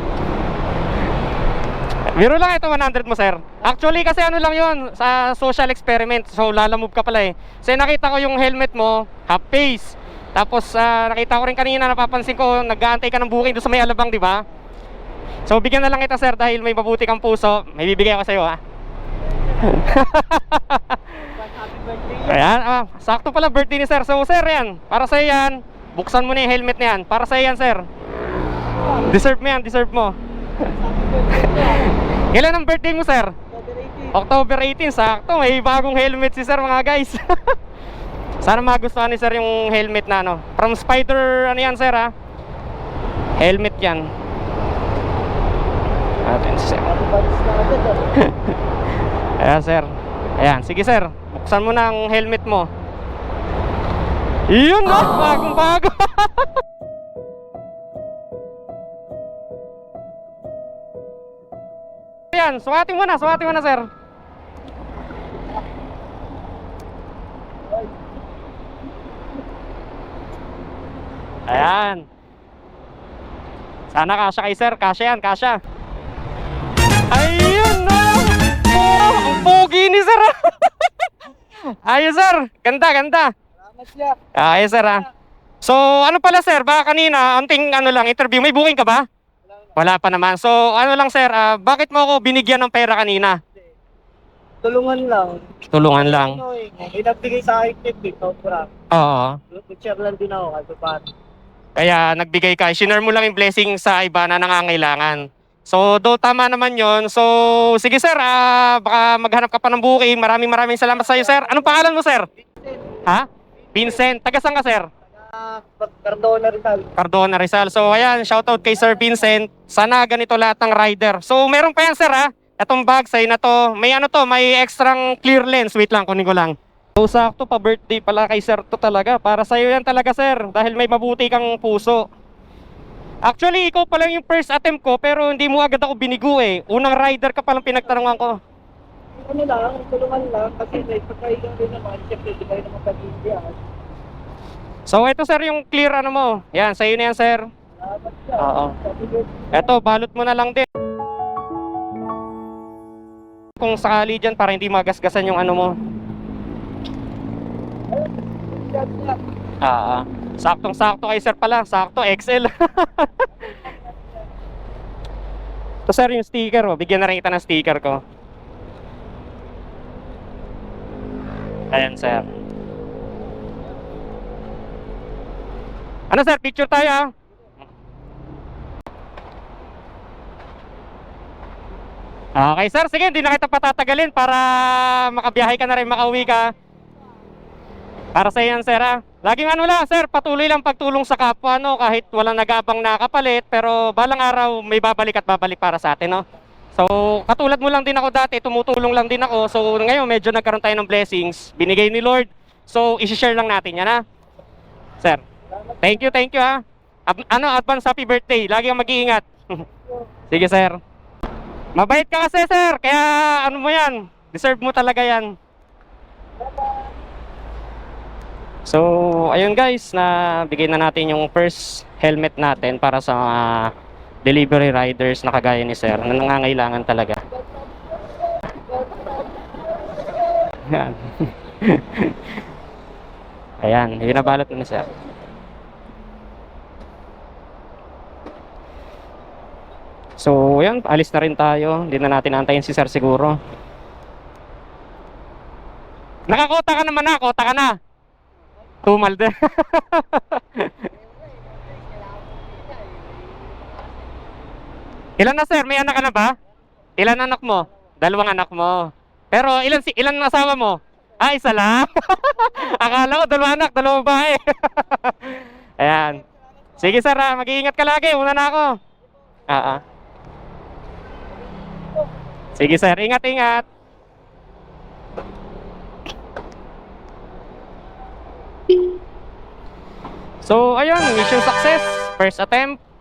Biro lang ito 100 mo sir. Actually kasi ano lang yon sa social experiment. So lalamove ka pala eh. Kasi nakita ko yung helmet mo, half face. Tapos ah, nakita ko rin kanina napapansin ko nag-aantay ka ng booking doon sa may alabang, di ba? So bigyan na lang kita sir dahil may mabuti kang puso. May bibigay ako sa iyo ha. Ayan, ah, sakto pala birthday ni sir. So sir yan, para sa yan. Buksan mo na yung helmet na yan. Para sa yan sir. Deserve mo yan, deserve mo. Kailan ang birthday mo, sir? October 18, sakto. May bagong helmet si sir, mga guys. Sana magustuhan ni sir yung helmet na ano. From Spider, ano yan, sir, ha? Helmet yan. Atin si sir. Ayan, sir. Ayan, sige, sir. Buksan mo na ang helmet mo. Yun, no? Bagong bago. Ayan, sukatin mo na, sukatin mo na, sir. Ayan. Sana kasya kay sir, kasya yan, kasya. Ayun no! Oh, ang pogi ni sir. Ayun sir, ganda, ganda. Ayun sir ha. So, ano pala sir, baka kanina, anting ano lang, interview, may booking ka ba? Wala pa naman. So, ano lang sir, ah, bakit mo ako binigyan ng pera kanina? Tulungan lang. Tulungan lang. Ano eh, may nagbigay sa akin tip eh, sobra. Oo. Mag-share lang din ako pa Kaya nagbigay ka, sinare mo lang yung blessing sa iba na nangangailangan. So, do tama naman yon. So, sige sir, ah, baka maghanap ka pa ng booking. Maraming maraming salamat sa iyo, sir. Anong pangalan mo, sir? Ha? Vincent. Taga saan ka, sir? Cardona Rizal. Cardona Rizal. So ayan, shoutout kay Sir Vincent. Sana ganito lahat ng rider. So meron pa yan sir ha. Itong bagsay na to, may ano to, may extrang clear lens. Wait lang, kunin ko lang. So sakto pa birthday pala kay sir to talaga. Para sa'yo yan talaga sir. Dahil may mabuti kang puso. Actually, ikaw pa lang yung first attempt ko pero hindi mo agad ako binigo eh. Unang rider ka palang pinagtanungan ko. Ano lang, tulungan lang. Kasi may pagkailan rin naman. Siyempre, di kayo naman pag-ibigyan. So ito sir yung clear ano mo. Yan, sa'yo na yan sir. Oo. Eto, balot mo na lang din. Kung sakali dyan para hindi magasgasan yung ano mo. "Yan lang." Ah, saktong sakto kay sir pala, sakto XL. Ito sir yung sticker oh, bigyan na rin kita ng sticker ko. Ayan sir. Ano sir, picture tayo ah. Okay sir, sige, hindi na kita patatagalin para makabiyahe ka na rin, makauwi ka. Para sa yan, sir, ha? Laging ano lang, sir, patuloy lang pagtulong sa kapwa, no? Kahit walang nag-aabang nakapalit, pero balang araw may babalik at babalik para sa atin, no? So, katulad mo lang din ako dati, tumutulong lang din ako. So, ngayon medyo nagkaroon tayo ng blessings, binigay ni Lord. So, isi-share lang natin yan, ha? Sir, thank you, thank you, ha? Ab- ano, advance happy birthday. Lagi kang mag-iingat. Sige, sir. Mabait ka kasi, sir. Kaya, ano mo yan, deserve mo talaga yan. So, ayun guys, na bigay na natin yung first helmet natin para sa mga delivery riders na kagaya ni Sir na nangangailangan talaga. Ayan. Ayan, binabalot na ni Sir. So, ayan, alis na rin tayo. Hindi na natin antayin si Sir siguro. Nakakota ka naman na, kota ka na. Tumal din. ilan na sir? May anak ka na ba? Ilan anak mo? Dalawang anak mo. Pero ilan si ilan ang asawa mo? Ah, isa lang. Akala ko dalawang anak, dalawang babae. Ayan. Sige sir, ah, mag-iingat ka lagi. Una na ako. Ah, ah. Sige sir, ingat-ingat. So, ayun, mission success. First attempt.